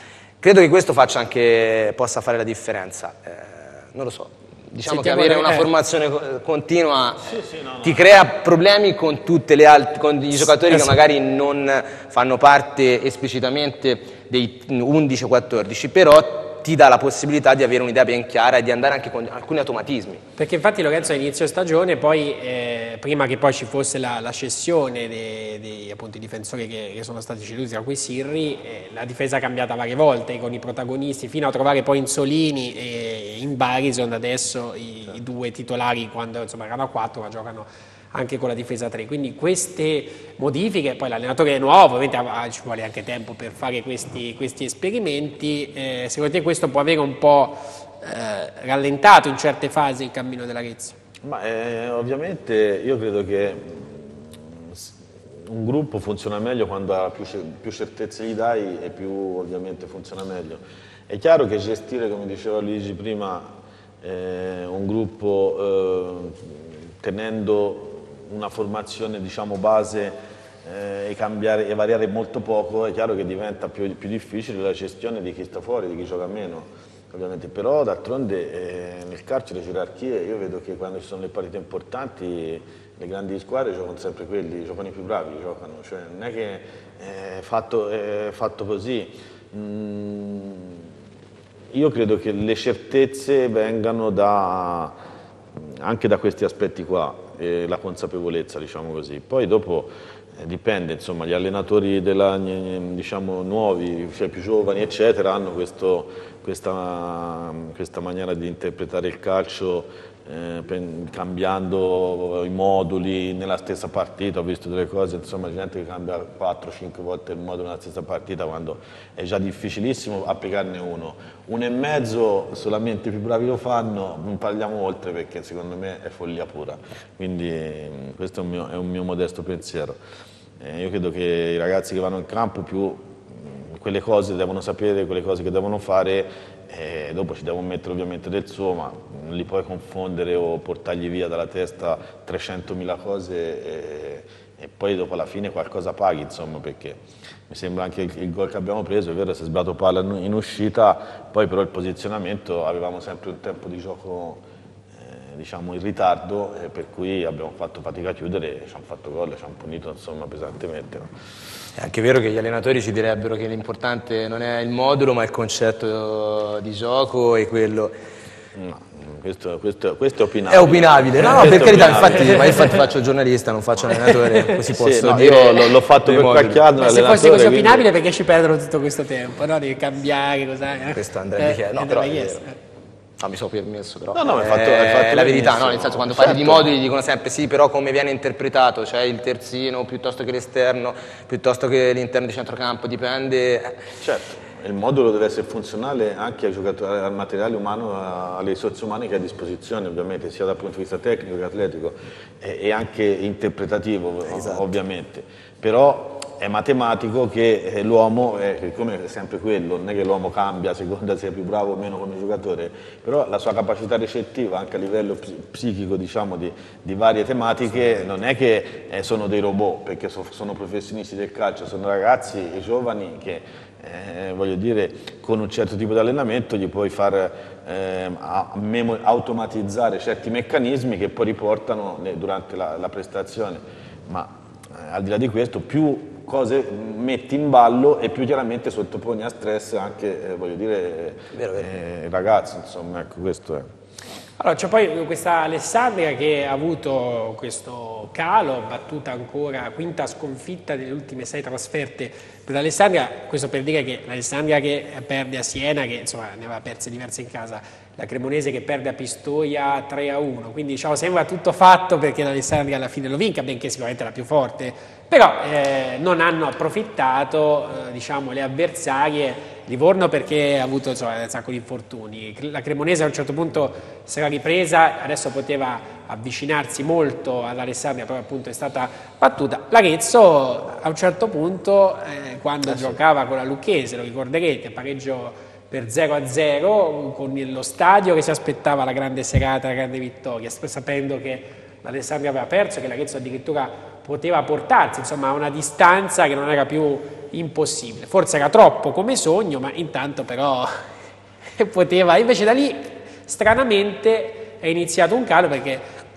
credo che questo anche, possa fare la differenza, eh, non lo so. Diciamo Sentiamo che avere una eh. formazione continua sì, sì, no, no. ti crea problemi con, alt- con i giocatori che magari non fanno parte esplicitamente dei 11-14, però ti dà la possibilità di avere un'idea ben chiara e di andare anche con alcuni automatismi. Perché infatti Lorenzo all'inizio stagione, poi, eh, prima che poi ci fosse la, la cessione dei, dei appunto, difensori che, che, sono stati ceduti, tra cui Sirri, eh, la difesa è cambiata varie volte con i protagonisti, fino a trovare poi Insolini e in Barison adesso i, i due titolari quando insomma, erano a quattro ma giocano anche con la difesa 3. Quindi queste modifiche, poi l'allenatore è nuovo, ovviamente ci vuole anche tempo per fare questi, questi esperimenti, eh, secondo te questo può avere un po' eh, rallentato in certe fasi il cammino dell'Arezzo? Ma eh, ovviamente io credo che mm, un gruppo funziona meglio quando più, più certezze gli dai e più ovviamente funziona meglio. È chiaro che gestire, come diceva Luigi prima, eh, un gruppo eh, tenendo una formazione diciamo, base eh, e, cambiare, e variare molto poco, è chiaro che diventa più, più, difficile la gestione di chi sta fuori, di chi gioca meno. Ovviamente, però d'altronde eh, nel calcio le gerarchie io vedo che quando ci sono le partite importanti le grandi squadre giocano sempre quelli, giocano i più bravi, giocano, cioè, non è che è fatto, è fatto così. Mm, io credo che le certezze vengano da, anche da questi aspetti qua, eh, la consapevolezza, diciamo così. Poi dopo eh, dipende, insomma, gli allenatori della, diciamo, nuovi, cioè più giovani, eccetera, hanno questo, questa, questa maniera di interpretare il calcio eh, cambiando i moduli nella stessa partita, ho visto delle cose, insomma gente che cambia 4-5 volte il modulo nella stessa partita quando è già difficilissimo applicarne uno. Uno e mezzo solamente i più bravi lo fanno, non parliamo oltre perché secondo me è follia pura, quindi mm, questo è un mio, è un mio modesto pensiero. Eh, io credo che i ragazzi che vanno in campo più mm, quelle cose devono sapere, quelle cose che devono fare e dopo ci devo mettere ovviamente del suo, ma non li puoi confondere o portargli via dalla testa 300.000 cose e, e, poi dopo alla fine qualcosa paghi, insomma, perché mi sembra anche il, il gol che abbiamo preso, è vero, si è sbagliato palla in uscita, poi però il posizionamento avevamo sempre un tempo di gioco eh, diciamo in ritardo, eh, per cui abbiamo fatto fatica a chiudere, ci hanno fatto gol, ci hanno punito insomma, pesantemente. No? È anche vero che gli allenatori ci direbbero che l'importante non è il modulo ma il concetto di gioco e quello... No. Questo, questo, questo, è opinabile. È opinabile, no, no per carità, infatti, ma infatti faccio giornalista, non faccio allenatore, così posso sì, no, dire. Io l'ho fatto per cacchiarlo. Se fosse così quindi... opinabile perché ci perdono tutto questo tempo, no? Devi cambiare, cos'è? Questo andrebbe eh, chiesto. No, però, chiesto. No, mi sono permesso però. No, no, hai fatto, hai fatto la verità, no? Nel senso, quando certo. parli di moduli dicono sempre sì, però come viene interpretato, cioè il terzino piuttosto che l'esterno, piuttosto che l'interno di centrocampo, dipende. Certo. Il modulo deve essere funzionale anche ai giocatori, al materiale umano, alle risorse umane che ha a disposizione, ovviamente, sia dal punto di vista tecnico che atletico e, e anche interpretativo, esatto. ovviamente. Però è matematico che eh, l'uomo è come sempre quello, non è che l'uomo cambia a seconda se è più bravo o meno come giocatore, però la sua capacità recettiva anche a livello psichico diciamo, di, di, varie tematiche non è che eh, sono dei robot, perché so, sono professionisti del calcio, sono ragazzi giovani che eh, voglio dire, con un certo tipo di allenamento gli puoi far eh, automatizzare certi meccanismi che poi riportano durante la, la prestazione. Ma eh, al di là di questo, più cose metti in ballo e più chiaramente sottoponi a stress anche, eh, voglio dire, vero, vero. Eh, il ragazzo, insomma, ecco, questo è. Allora, c'è poi questa Alessandria che ha avuto questo calo, battuta ancora quinta sconfitta delle ultime sei trasferte per l'Alessandria, questo per dire che l'Alessandria che perde a Siena, che insomma ne aveva perse diverse in casa, la Cremonese che perde a Pistoia 3 a 1, quindi diciamo sembra tutto fatto perché l'Alessandria alla fine lo vinca, benché sicuramente la più forte, però eh, non hanno approfittato eh, diciamo, le avversarie Livorno perché ha avuto insomma, un sacco di infortuni, la Cremonese a un certo punto si era ripresa, adesso poteva avvicinarsi molto all'Alessandria, però appunto è stata battuta. L'Arezzo a un certo punto, eh, quando eh, giocava con la Lucchese, lo ricorderete, pareggio per 0-0 con lo stadio che si aspettava la grande serata, la grande vittoria, sapendo che l'Alessandria aveva perso, che l'Arezzo addirittura poteva portarsi insomma, a una distanza che non era più impossibile. Forse era troppo come sogno, ma intanto però poteva. Invece da lì, stranamente, è iniziato un calo perché